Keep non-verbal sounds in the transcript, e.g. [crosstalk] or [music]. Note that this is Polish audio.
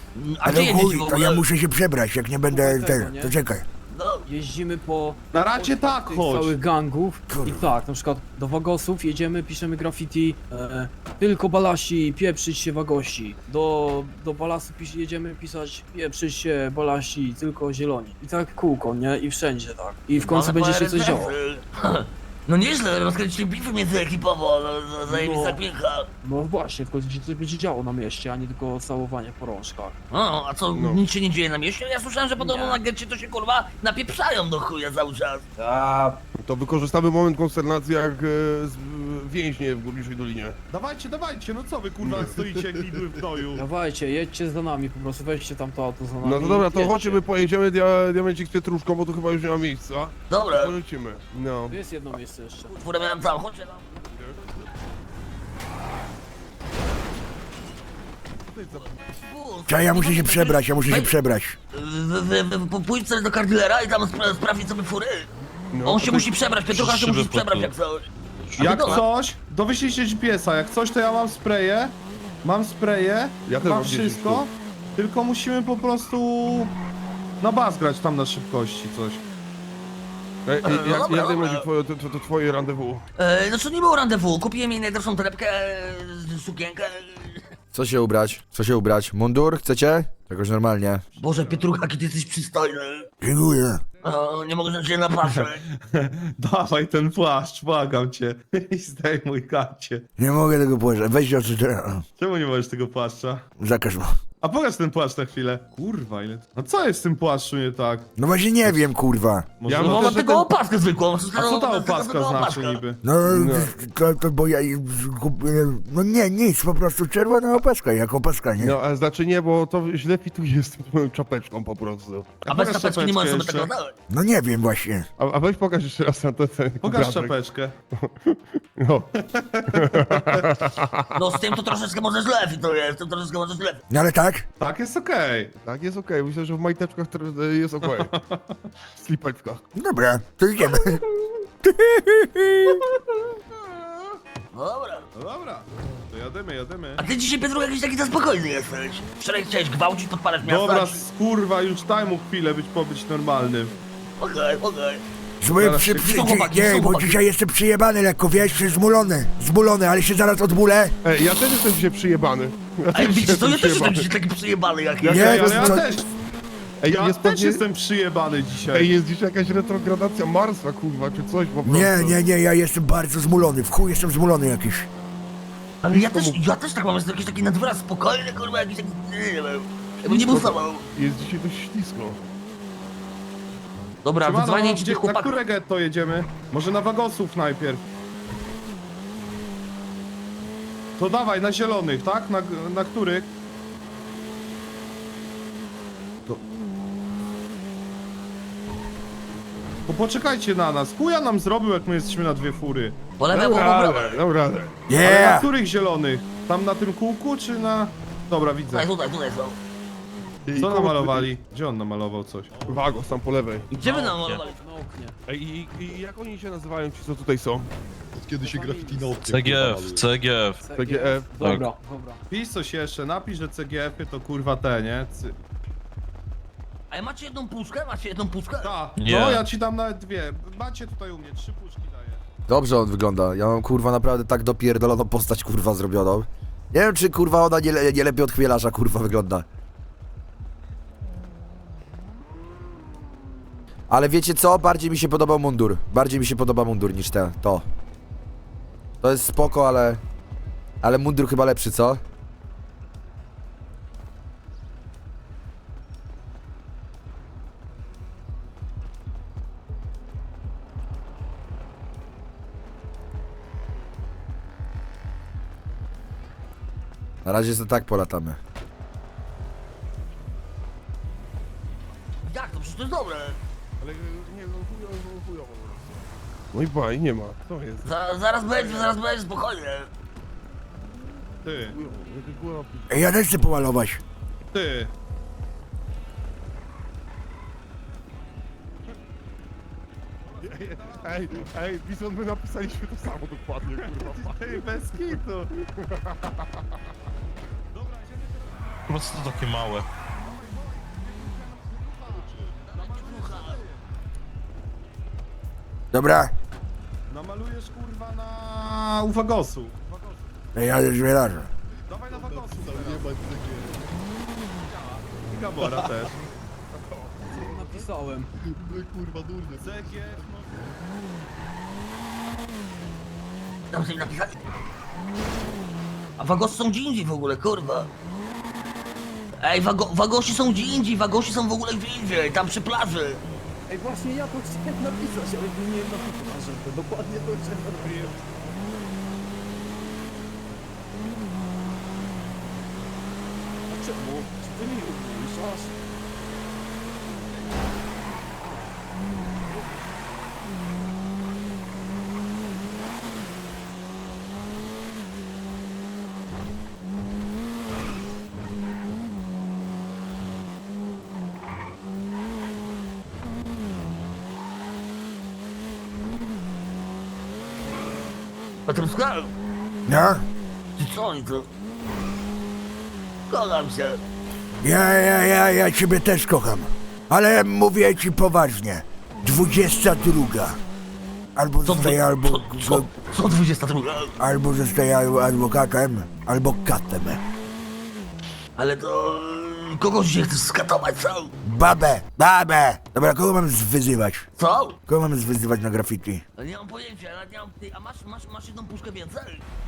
A gdzie Ale chuj, to ogóle? ja muszę się przebrać, jak nie będę Tego, ten, nie? to czekaj. No, Jeździmy po... Na razie tak, tych chodź. całych gangów i tak, na przykład do Wagosów jedziemy, piszemy graffiti e, tylko balasi, pieprzyć się Wagosi. Do, do balasu pis, jedziemy pisać pieprzyć się balasi, tylko zieloni. I tak kółko, nie? I wszędzie tak. I w końcu będzie się coś działo. [laughs] No nieźle, rozkręcili bitwę międzyekipowo, no, no, zajebista No. pięcha. No właśnie, w końcu się coś będzie działo na mieście, a nie tylko całowanie po rączkach. O, a co, No. nic się nie dzieje na mieście? Ja słyszałem, że podobno Nie. na getcie to się kurwa napieprzają do chuja cały czas. To wykorzystamy moment konsternacji jak e, z, e, więźnie w Górniczej Dolinie. Dawajcie, dawajcie, no co wy kurwa [laughs] stoicie jak widły w doju? Dawajcie, jedźcie za nami, po prostu weźcie tam to auto za nami. No to dobra, to jedźcie. chodźmy, pojedziemy dia, diamencik z Pietruszką, bo tu chyba już nie ma miejsca. Dobra, Polecimy. No. Tu jest jedno miejsce jeszcze. furę miałem tam, chodźcie tam. Co, ja muszę się przebrać, ja muszę się przebrać. Wy, pójdź sobie do kardylera i tam spra sprawdź sobie fury. no On to się ty- musi przebrać, Pietrucha się musi przebrać jak coś. Jak coś, do wyślijcie GPS-a, jak coś to ja mam spreje, mam spreje, Ja też mam mam 10 wszystko, tylko musimy po prostu na bas grać tam na szybkości coś. Ej, No ej, jak, dobra, jak dobra. będzie twoje, to, to, to twoje rendezvous? E, znaczy nie było rendezvous, kupiłem jej najlepszą torebkę, e, sukienkę. Co się ubrać? Co się ubrać? Mundur? Chcecie? Jakoś normalnie. Boże, Pietrucha, jaki ty jesteś przystojny. Dziękuję. O, nie mogę na ciebie napatrzeć. [laughs] Dawaj ten płaszcz, błagam cię. [laughs] I zdejmuj gacie. Nie mogę tego położyć. Weź o co Czemu nie możesz tego płaszcza? Zakaż mu. A pokaż ten płaszcz na chwilę. Kurwa, ile... No co jest w tym płaszczu nie tak? No właśnie nie wiem, kurwa. Może... Ja No mam mam też, że tylko ten- opaskę zwykłą. A co ta opaska znaczy niby? No, to, to bo ja kupiłem, no nie, nic, po prostu czerwona opaska, jak opaska, nie? No, a znaczy nie, bo to źle fituje z tą czapeczką po prostu. A bez Pokaż czapeczki nie sobie czapeczkę tego dać. No nie wiem właśnie. A, a weź pokaż jeszcze raz na ten, ten Pokaż obrazek. czapeczkę. No. No z tym to troszeczkę może źle fituje, z tym troszeczkę może źle. No ale tak? Tak jest okej. Tak, jest okej. Myślę, że w majteczkach to jest okej. [laughs] W slipeczkach. Dobra, to idziemy. No dobra. No dobra, to jademy, jademy. A ty dzisiaj, Pietrucha, jakiś taki za spokojny jesteś. Wczoraj chciałeś gwałcić, podpalać miasto. Dobra, skurwa, już daj mu chwilę być pobyć normalnym. Okej, okej. Zły, przy, przy, Są chłopaki, nie, są bo chłopaki. dzisiaj jestem przyjebany lekko, wiesz, zmulony, zmulony, ale się zaraz odmulę. Ej, ja też jestem dzisiaj przyjebany. Ja Ej, też widzicie co, ja też jestem dzisiaj taki przyjebany jakiś. Nie, Ej, ale ja też, Ej, ja jest też pewnie... jestem przyjebany dzisiaj. Ej, jest dzisiaj jakaś retrogradacja Marsa, kurwa, czy coś po prostu. Nie, nie, nie, ja jestem bardzo zmulony, w chuj jestem zmulony jakiś. Ale ja też, ja też tak mam, jestem jakiś taki nadwyraz spokojny, kurwa, jakiś taki, nie wiem, jakbym nie był sobą. Jest dzisiaj dość ślisko. Dobra, Siemano, ci gdzie- tych Na chłopaków. które getto jedziemy? Może na Wagosów najpierw. To dawaj, na zielonych, tak? Na, na których? To... Bo poczekajcie na nas. Chuja nam zrobił, jak my jesteśmy na dwie fury. Po lewej, po Dobra, prawej. dobra. Ale na Yeah! których zielonych? Tam na tym kółku, czy na... Dobra, widzę. Tutaj, tutaj, tutaj są. I Co namalowali? Gdzie on namalował coś? Wagos tam po lewej. Gdzie wy namalowali? Na oknie. Ej, i, i jak oni się nazywają, ci co tutaj są? Kiedy się graffiti na CGF, CGF. PGF. Dobra, dobra. Pisz coś jeszcze, napisz, że CGF-y to kurwa te, nie? Cy... A macie jedną puszkę? Macie jedną puszkę? Tak, Nie. no ja ci dam nawet dwie. Macie tutaj u mnie, trzy puszki daję. Dobrze on wygląda. Ja mam kurwa naprawdę tak dopierdoloną postać kurwa zrobioną. Nie wiem czy kurwa ona nie, le- nie lepiej od chmielarza kurwa wygląda. Ale wiecie co? Bardziej mi się podobał mundur. Bardziej mi się podoba mundur niż te, to. To jest spoko, ale... Ale mundur chyba lepszy, co? Na razie to tak polatamy. Jak to? Przecież to jest dobre. Ale e, nie, no chujowo, chujowo. No i baj, nie ma. To jest. Za, zaraz będzie, zaraz będzie, spokojnie. Ty, Chujowo, jakie kurwa Ej, ja też chcę pomalować. ty. Ej, ej, Bison, my napisaliśmy to samo dokładnie, kurwa. Ej, bez kitu. Chyba co to takie małe. Dobra, Namalujesz kurwa na uwagosu. ej, ja też wyrażę. Dawaj na wagosu. Nie ma takiego. I Gabora też. Napisałem. No kurwa durny. CG, Tam sobie napisali. A wagosy są gdzie indziej w ogóle, kurwa. Ej, wago, wagosi są gdzie indziej, wagosi są w ogóle gdzie indziej, tam przy plaży. Ej, właśnie ja to chciałem napisać, ale nie wiem na to Dokładnie to chciałem napisać. A czemu? Czy ty mi ubliżasz? Petruska, No? ty co oni to? Kocham się. Ja, ja, ja, ja ciebie też kocham. Ale mówię ci poważnie. Dwudziesta druga. Albo Co, zostaję dwu- albo, co, co, co 22? albo zostaję adwokatem, albo katem. Ale to... Kogo się chcesz skatować, co? Babę, babę! Dobra, kogo mam zwyzywać? Co? Kogo mam zwyzywać na graffiti? No Nie mam pojęcia, ale nie mam... Ty, a masz, masz, masz jedną puszkę więcej?